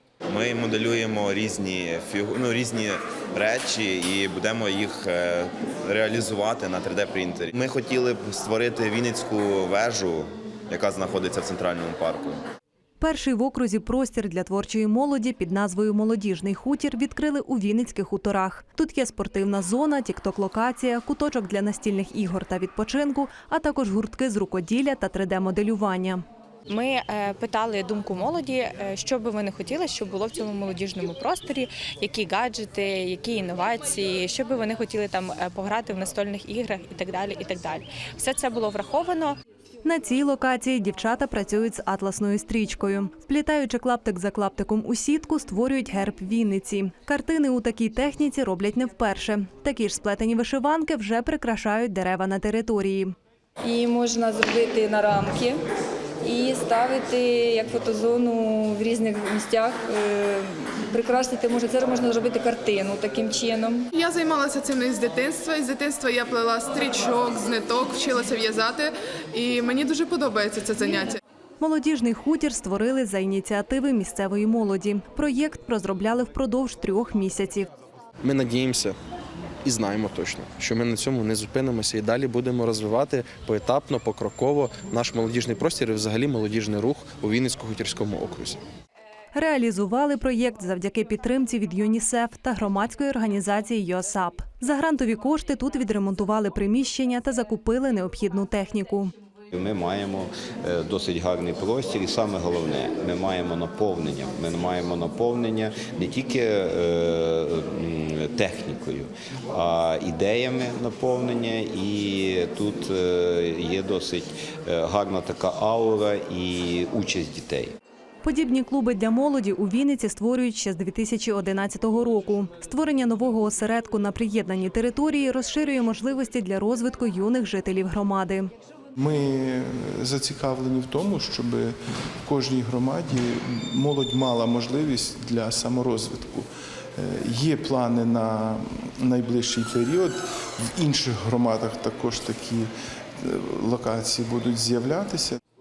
Ми моделюємо різні ну, різні речі і будемо їх е, реалізувати на 3D-принтері. Ми хотіли б створити Вінницьку вежу, яка знаходиться в центральному парку. Перший в окрузі простір для творчої молоді під назвою Молодіжний хутір відкрили у Вінницьких хуторах. Тут є спортивна зона, тікток-локація, куточок для настільних ігор та відпочинку, а також гуртки з рукоділля та 3D-моделювання. Ми е, питали думку молоді, е, що би вони хотіли, щоб було в цьому молодіжному просторі, які гаджети, які інновації, що би вони хотіли там е, пограти в настольних іграх і так далі. І так далі. Все це було враховано. На цій локації дівчата працюють з атласною стрічкою. Вплітаючи клаптик за клаптиком у сітку, створюють герб Вінниці. Картини у такій техніці роблять не вперше. Такі ж сплетені вишиванки вже прикрашають дерева на території. Її можна зробити на рамки і ставити як фотозону в різних місцях. Е, Прикрасити може це можна зробити картину таким чином. Я займалася цим із дитинства. Із дитинства я плела стрічок, з ниток, вчилася в'язати, і мені дуже подобається це заняття. Молодіжний хутір створили за ініціативи місцевої молоді. Проєкт розробляли впродовж трьох місяців. Ми надіємося і знаємо точно, що ми на цьому не зупинимося і далі будемо розвивати поетапно, покроково наш молодіжний простір і взагалі молодіжний рух у Вінницько-Хутірському окрузі. Реалізували проєкт завдяки підтримці від ЮНІСЕФ та громадської організації ЮОСАП. За грантові кошти тут відремонтували приміщення та закупили необхідну техніку. Ми маємо е, досить гарний простір, і саме головне, ми маємо наповнення. Ми маємо наповнення не тільки е, технікою, а ідеями наповнення. І тут е, є досить е, гарна така аура і участь дітей. Подібні клуби для молоді у Вінниці створюють ще з 2011 року. Створення нового осередку на приєднаній території розширює можливості для розвитку юних жителів громади. Ми зацікавлені в тому, щоб в кожній громаді молодь мала можливість для саморозвитку. Е, Є плани на найближчий період. В інших громадах також такі е, локації будуть з'являтися.